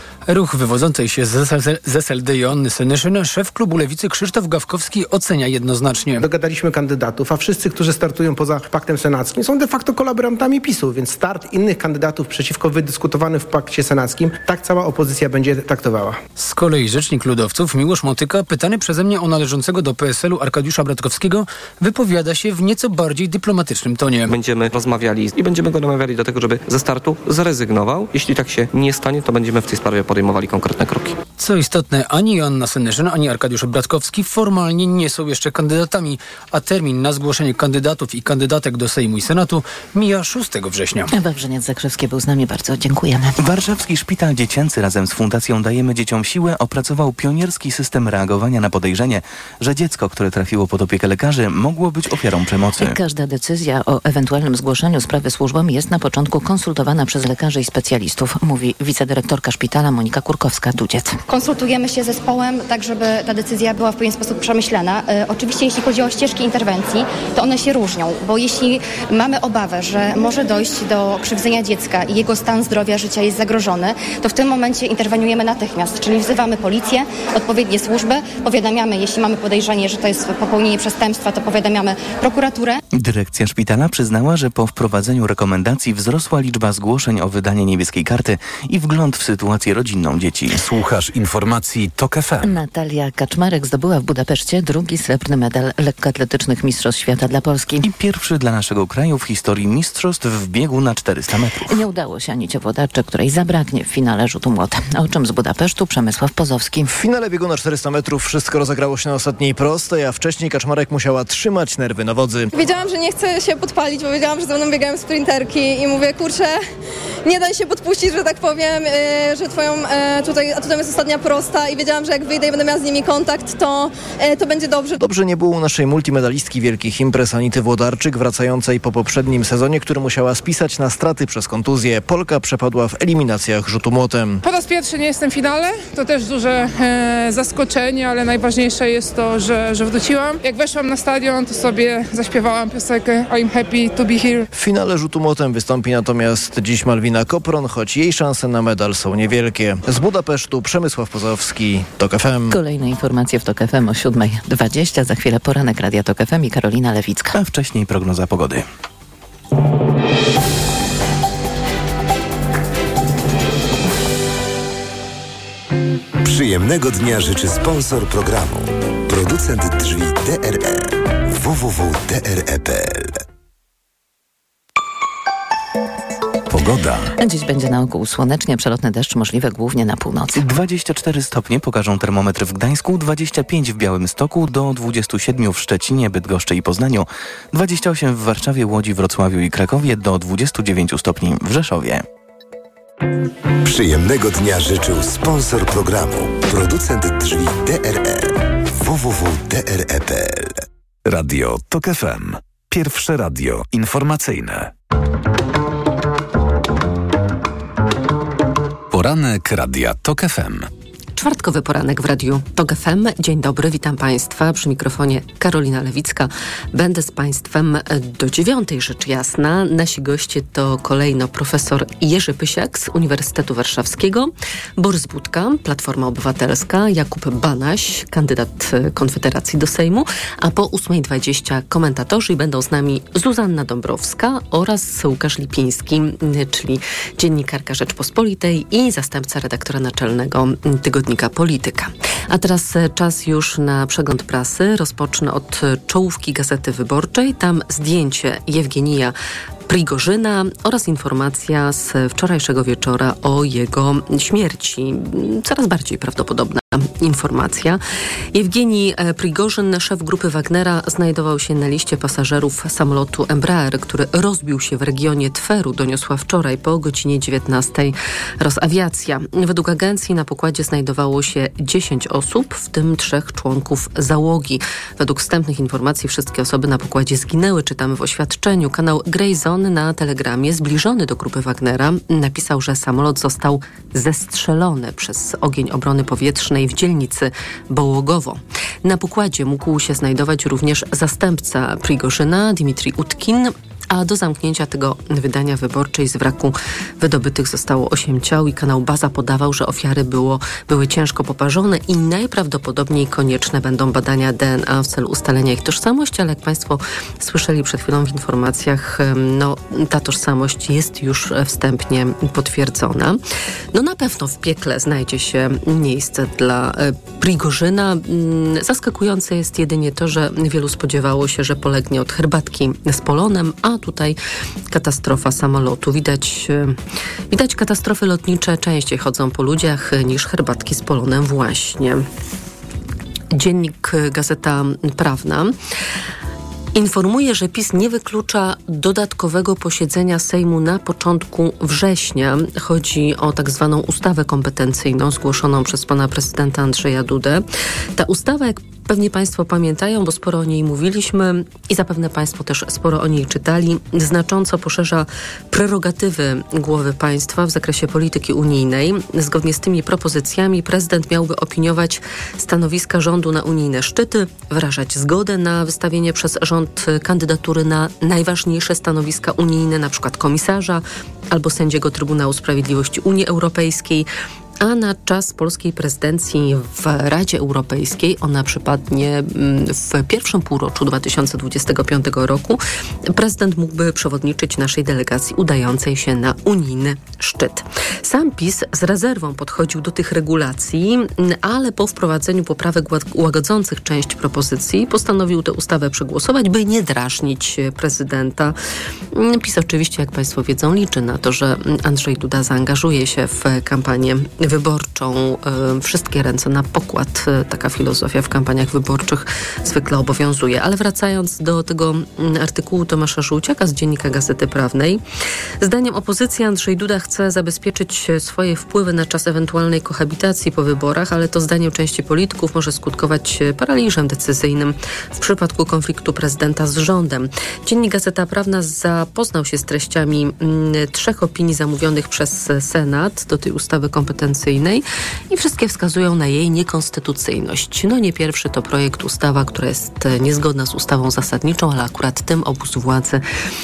Ruch wywodzącej się z SLD Joanny Senyszyn szef klubu Lewicy Krzysztof Gawkowski ocenia jednoznacznie. Dogadaliśmy kandydatów, a wszyscy, którzy startują poza paktem senackim są de facto kolaborantami PiSu, więc start innych kandydatów przeciwko wydyskutowanym w pakcie senackim tak cała opozycja będzie traktowała. Z kolei rzecznik ludowców Miłosz Motyka, pytany przeze mnie o należącego do PSL-u Arkadiusza Bratkowskiego, wypowiada się w nieco bardziej dyplomatycznym tonie. Będziemy rozmawiali i będziemy go namawiali do tego, żeby ze startu zrezygnował. Jeśli tak się nie stanie, to będziemy w tej sprawie podejmowali konkretne kroki. Co istotne, ani Joanna Senyszyn, ani Arkadiusz Bratkowski formalnie nie są jeszcze kandydatami, a termin na zgłoszenie kandydatów i kandydatek do Sejmu i Senatu mija 6 września. Wawrzyniec Zakrzewski był z nami bardzo. Dziękujemy. Warszawski Szpital Dziecięcy razem z Fundacją Dajemy Dzieciom Siłę opracował pionierski system reagowania na podejrzenie, że dziecko, które trafiło pod opiekę lekarzy, mogło być ofiarą przemocy. Każda decyzja o ewentualnym zgłoszeniu sprawy służbom jest na początku konsultowana przez lekarzy i specjalistów, mówi wicedyrektorka szpitala Monika Kurkowska-Dudziec. Konsultujemy się z zespołem, tak żeby ta decyzja była w pewien sposób przemyślana. E, oczywiście jeśli chodzi o ścieżki interwencji, to one się różnią, bo jeśli mamy obawę, że może dojść do krzywdzenia dziecka i jego stan zdrowia, życia jest zagrożony, to w tym momencie interweniujemy natychmiast, czyli wzywamy policję, odpowiednie służby, powiadamiamy, jeśli mamy podejrzenie, że to jest popełnienie przestępstwa, to powiadamiamy prokuraturę. Dyrekcja szpitala przyznała, że po wprowadzeniu rekomendacji wzrosła liczba zgłoszeń o wydanie niebieskiej karty i wgląd w sytuację rodzinną dzieci. Słuchasz informacji TOK FM. Natalia Kaczmarek zdobyła w Budapeszcie drugi srebrny medal lekkoatletycznych Mistrzostw Świata dla Polski. I pierwszy dla naszego kraju w historii mistrzostw w biegu na 400 metrów. Nie udało się Anicie Włodarczyk, której zabraknie w finale rzutu młota. O czym z Budapesztu Przemysław Pozowski. W finale biegu na 400 metrów wszystko rozegrało się na ostatniej prostej, a wcześniej Kaczmarek musiała trzymać nerwy na wodzy. Wiedziałam, że nie chcę się podpalić, bo wiedziałam, że ze mną biegają sprinterki i mówię, kurczę, nie daj się podpuścić, że tak powiem, yy, że twoją yy, tutaj, a tutaj jest ostatnia prosta i wiedziałam, że jak wyjdę i będę miała z nimi kontakt, to, yy, to będzie dobrze. Dobrze nie było u naszej multimedalistki wielkich imprez Anity Włodarczyk, wracającej po poprzednim sezonie, który musiała spisać na straty przez kontuzję. Polka przepadła w eliminacjach rzutu młotem. Po raz pierwszy nie jestem w finale, to też duże e, zaskoczenie, ale najważniejsze jest to, że, że wróciłam. Jak weszłam na stadion, to sobie zaśpiewałam piosenkę I'm happy to be here. W finale rzutu młotem wystąpi natomiast dziś Malwina Kopron, choć jej szanse na medal są niewielkie. Z Budapesztu Przemysław Pozowski, TOK FM. Kolejne informacje w TOK FM o 7.20. Za chwilę poranek Radia TOK FM i Karolina Lewicka. A wcześniej prognoza pogody. Przyjemnego dnia życzy sponsor programu. Producent drzwi DRE. www.dre.pl Pogoda. Dziś będzie na ogół słonecznie, przelotny deszcz możliwy głównie na północy. 24 stopnie pokażą termometry w Gdańsku, 25 w Białymstoku, do 27 w Szczecinie, Bydgoszczy i Poznaniu, 28 w Warszawie, Łodzi, Wrocławiu i Krakowie, do 29 stopni w Rzeszowie. Przyjemnego dnia życzył sponsor programu. Producent drzwi DRE. www.dre.pl Radio TOK FM. Pierwsze radio informacyjne. Poranek Radia TOK FM. Czwartkowy poranek w Radiu TOG FM. Dzień dobry, witam Państwa. Przy mikrofonie Karolina Lewicka. Będę z Państwem do dziewiątej, rzecz jasna. Nasi goście to kolejno profesor Jerzy Pysiak z Uniwersytetu Warszawskiego, Borys Budka, Platforma Obywatelska, Jakub Banaś, kandydat Konfederacji do Sejmu, a po 8.20 komentatorzy będą z nami Zuzanna Dąbrowska oraz Łukasz Lipiński, czyli dziennikarka Rzeczpospolitej i zastępca redaktora naczelnego tygodnika Polityka. A teraz czas już na przegląd prasy. Rozpocznę od czołówki Gazety Wyborczej. Tam zdjęcie Jewgenija Prigorzyna oraz informacja z wczorajszego wieczora o jego śmierci. Coraz bardziej prawdopodobna informacja. Jewgenij Prigorzyn, szef grupy Wagnera, znajdował się na liście pasażerów samolotu Embraer, który rozbił się w regionie Tweru, doniosła wczoraj po godzinie 19 Rosawiacja. Według agencji na pokładzie znajdowało się 10 osób, w tym trzech członków załogi. Według wstępnych informacji wszystkie osoby na pokładzie zginęły, czytamy w oświadczeniu. Kanał Grayzone na telegramie zbliżony do grupy Wagnera napisał, że samolot został zestrzelony przez ogień obrony powietrznej w dzielnicy Bołogowo. Na pokładzie mógł się znajdować również zastępca Prigorzyna, Dimitri Utkin, a do zamknięcia tego wydania wyborczej z wraku wydobytych zostało 8 ciał i kanał Baza podawał, że ofiary było, były ciężko poparzone i najprawdopodobniej konieczne będą badania DNA w celu ustalenia ich tożsamości, ale jak Państwo słyszeli przed chwilą w informacjach, no ta tożsamość jest już wstępnie potwierdzona. No na pewno w piekle znajdzie się miejsce dla e, Prigorzyna. Mm, zaskakujące jest jedynie to, że wielu spodziewało się, że polegnie od herbatki z polonem, a tutaj katastrofa samolotu. Widać, e, widać katastrofy lotnicze częściej chodzą po ludziach niż herbatki z polonem właśnie. Dziennik e, Gazeta Prawna. Informuje, że PiS nie wyklucza dodatkowego posiedzenia Sejmu na początku września. Chodzi o tak zwaną ustawę kompetencyjną zgłoszoną przez pana prezydenta Andrzeja Dudę. Ta ustawa, jak Pewnie Państwo pamiętają, bo sporo o niej mówiliśmy i zapewne Państwo też sporo o niej czytali. Znacząco poszerza prerogatywy głowy państwa w zakresie polityki unijnej. Zgodnie z tymi propozycjami prezydent miałby opiniować stanowiska rządu na unijne szczyty, wyrażać zgodę na wystawienie przez rząd kandydatury na najważniejsze stanowiska unijne, np. komisarza albo sędziego Trybunału Sprawiedliwości Unii Europejskiej a na czas polskiej prezydencji w Radzie Europejskiej, ona przypadnie mm, w pierwszym półroczu 2025 roku, prezydent mógłby przewodniczyć naszej delegacji udającej się na unijny szczyt. Sam PiS z rezerwą podchodził do tych regulacji, ale po wprowadzeniu poprawek łagodzących część propozycji postanowił tę ustawę przegłosować, by nie drażnić prezydenta. PiS oczywiście, jak Państwo wiedzą, liczy na to, że Andrzej Duda zaangażuje się w kampanię wyborczą. E, wszystkie ręce na pokład. E, taka filozofia w kampaniach wyborczych zwykle obowiązuje. Ale wracając do tego mm, artykułu Tomasza Żółciaka z Dziennika Gazety Prawnej. Zdaniem opozycji Andrzej Duda chce zabezpieczyć swoje wpływy na czas ewentualnej kohabitacji po wyborach, ale to zdaniem części polityków może skutkować paraliżem decyzyjnym w przypadku konfliktu prezydenta z rządem. Dziennik Gazeta Prawna zapoznał się z treściami mm, trzech opinii zamówionych przez Senat do tej ustawy kompetencji i wszystkie wskazują na jej niekonstytucyjność. No nie pierwszy to projekt ustawa, która jest e, niezgodna z ustawą zasadniczą, ale akurat tym obóz władzy